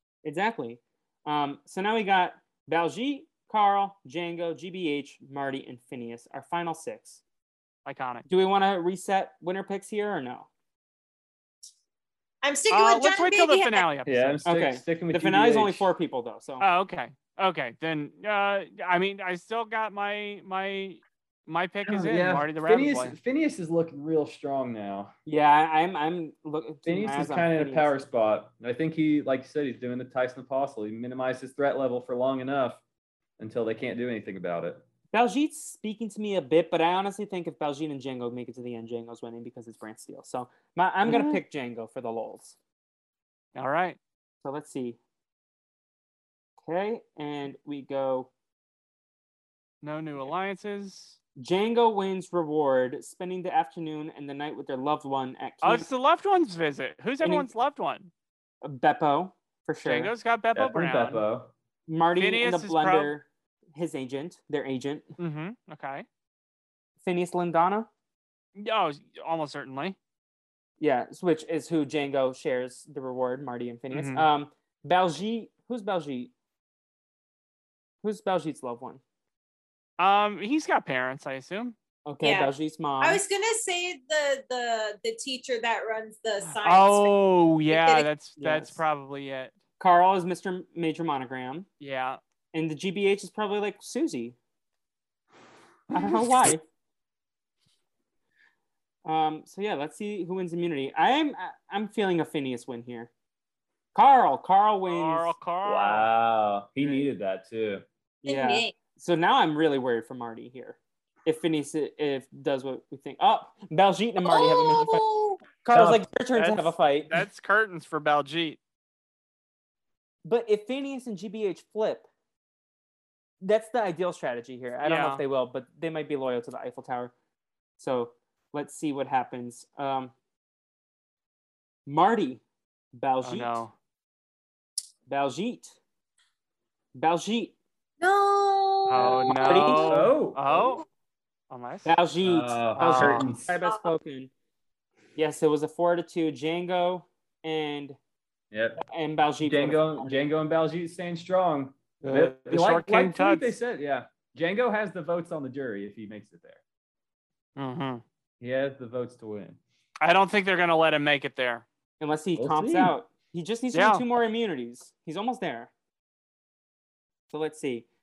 Exactly. Um, so now we got Balji, Carl, Django, GBH, Marty, and Phineas, our final six. Iconic. Do we want to reset winner picks here or no? I'm sticking Uh, with let's John wait till the Baby. finale episode. Yeah, I'm stick, Okay. sticking with The finale is GBH. only four people though, so Ah. Oh, okay. Okay. Then uh I mean I still got my my my pick is Oh, in yeah. Marty the Rabbit Phineas, Boy. Phineas is looking real strong now. yeah, I- I'm I'm looking. keeping my Phineas is eyes on kind of in a Phineas. power spot. And I think he, like you said, he's doing the Tyson Apostle. He minimized his threat level for long enough until they can't do anything about it. Baljeet's speaking to me a bit, but I honestly think if Baljeet and Django make it to the end, Django's winning because it's Brant Steele. So my, I'm gonna Uh-huh. Mhm. pick Django for the lulz. All right. So let's see. Okay, and we go No new alliances. Django wins reward, spending the afternoon and the night with their loved one at Oh, Camp it's the loved one's visit. Who's Any- everyone's loved one? Beppo, for sure. Django's got Beppo Yeah, Brown. Beppo. Marty and Phineas the is prob- Blender, his agent, their agent. Mm-hmm. Okay. Phineas Lindana, Oh, almost certainly. yeah, s- which is who Django shares the reward, Marty and Phineas. Mhm. Um, Baljeet, who's Baljeet? Who's Baljeet's loved one? Um, he's got parents, I assume. Okay, Yeah. Baljeet's mom. I was gonna say the the the teacher that runs the science. Oh yeah, Yes. that's that's Yes. probably it. Carl is Mr. Major Monogram, Yeah. and the GBH is probably like Susie. I don't know why. Um, so yeah, let's see who wins immunity. I'm I- I'm feeling a Phineas win here. Carl, Carl wins. Carl, Ah. Carl. Wow. He needed that too. yeah. Yeah. So now I'm really worried for Marty here. If Phineas i- if does what we think. Up, oh, Baljeet and Marty have a major fight. Oh, Carl's Tough. like your turn to That's- have a fight. That's curtains for Baljeet. But if Phineas and GBH flip, that's the ideal strategy here. I don't know Yeah. if they will, but they might be loyal to the Eiffel Tower. So let's see what happens. Um, Marty, Baljeet, Oh no. Baljeet, Baljeet, no. Oh Marty? no. Oh. Oh. Unless. Baljeet. Uh, Baljeet. curtains. Tribe has spoken. Yes, it was a four to two. Django and Yep. and Baljeet. voted for Django, Marty. Django and Baljeet staying strong. Uh, They- the like, short like king the week tuts. they said, yeah. Django has the votes on the jury if he makes it there. Mhm. He has the votes to win. I don't think they're gonna let him make it there. Unless he We'll comps see. out, he just needs to Yeah. do two more immunities. He's almost there. So let's see.